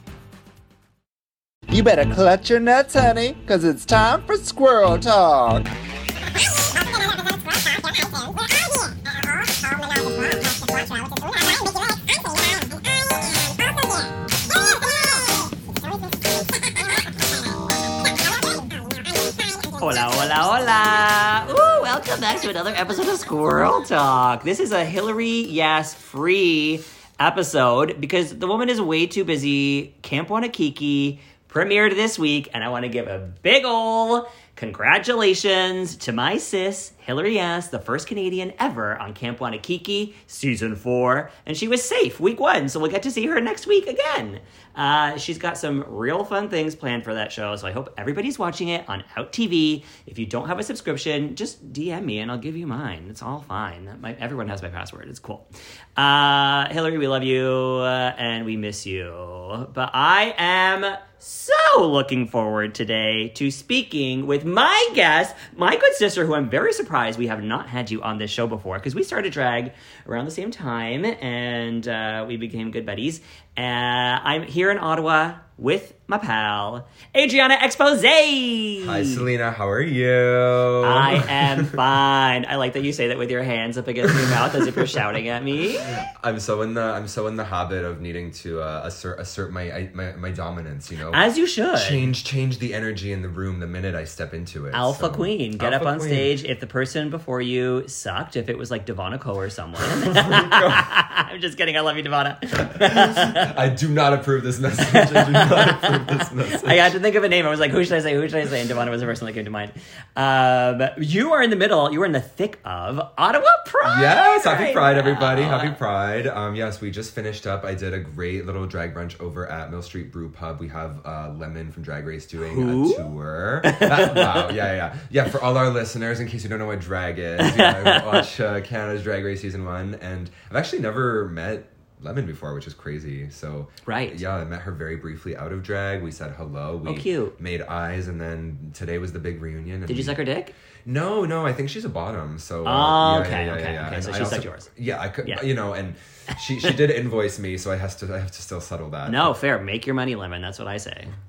You better clutch your nuts, honey, because it's time for squirrel talk. Hola, hola, hola! Ooh, welcome back to another episode of Squirrel Talk. This is a Hillary Yes free episode because the woman is way too busy. Camp Wanakiki premiered this week, and I want to give a big ol' congratulations to my sis, Hillary Yes, the first Canadian ever on Camp Wanakiki season four. And she was safe week one, so we'll get to see her next week again. Uh, she's got some real fun things planned for that show, so I hope everybody's watching it on Out TV. If you don't have a subscription, just DM me and I'll give you mine. It's all fine. My, everyone has my password. It's cool. Uh, Hillary, we love you uh, and we miss you. But I am so looking forward today to speaking with my guest, my good sister, who I'm very surprised we have not had you on this show before because we started drag around the same time and uh, we became good buddies. Uh, I'm here in Ottawa with my pal, Adriana Expose. Hi, Selena. How are you? I am fine. I like that you say that with your hands up against your mouth as if you're shouting at me. I'm so in the I'm so in the habit of needing to uh, assert assert my, I- my my dominance. You know, As you should. change change the energy in the room the minute I step into it. Alpha so- Queen, get Alpha up on queen. stage. If the person before you sucked, if it was like Devonico or someone, I'm just kidding. I love you, Devana. I do not approve this message. I do not approve this message. I had to think of a name. I was like, who should I say? Who should I say? And Devana was the person that came to mind. Um, you are in the middle. You are in the thick of Ottawa Pride. Yes, happy right Pride, now. everybody. Happy Pride. Um, yes, we just finished up. I did a great little drag brunch over at Mill Street Brew Pub. We have uh, Lemon from Drag Race doing Who? a tour. That- wow, yeah, yeah, yeah. Yeah, for all our listeners, in case you don't know what drag is, you know, watch uh, Canada's Drag Race Season 1. And I've actually never met Lemon before, which is crazy. So, Right. Yeah, I met her very briefly out of drag. We said hello. We Oh, cute. made eyes, and then today was the big reunion. and Did you we- suck her dick? no, no, I think she's a bottom. So uh, Oh, yeah, okay, yeah, yeah, okay, yeah. okay. And So I she also- sucked yours. Yeah, I could, Yeah. you know, and she she did invoice me, so I has to I have to still settle that. No, fair. Make your money, Lemon. That's what I say.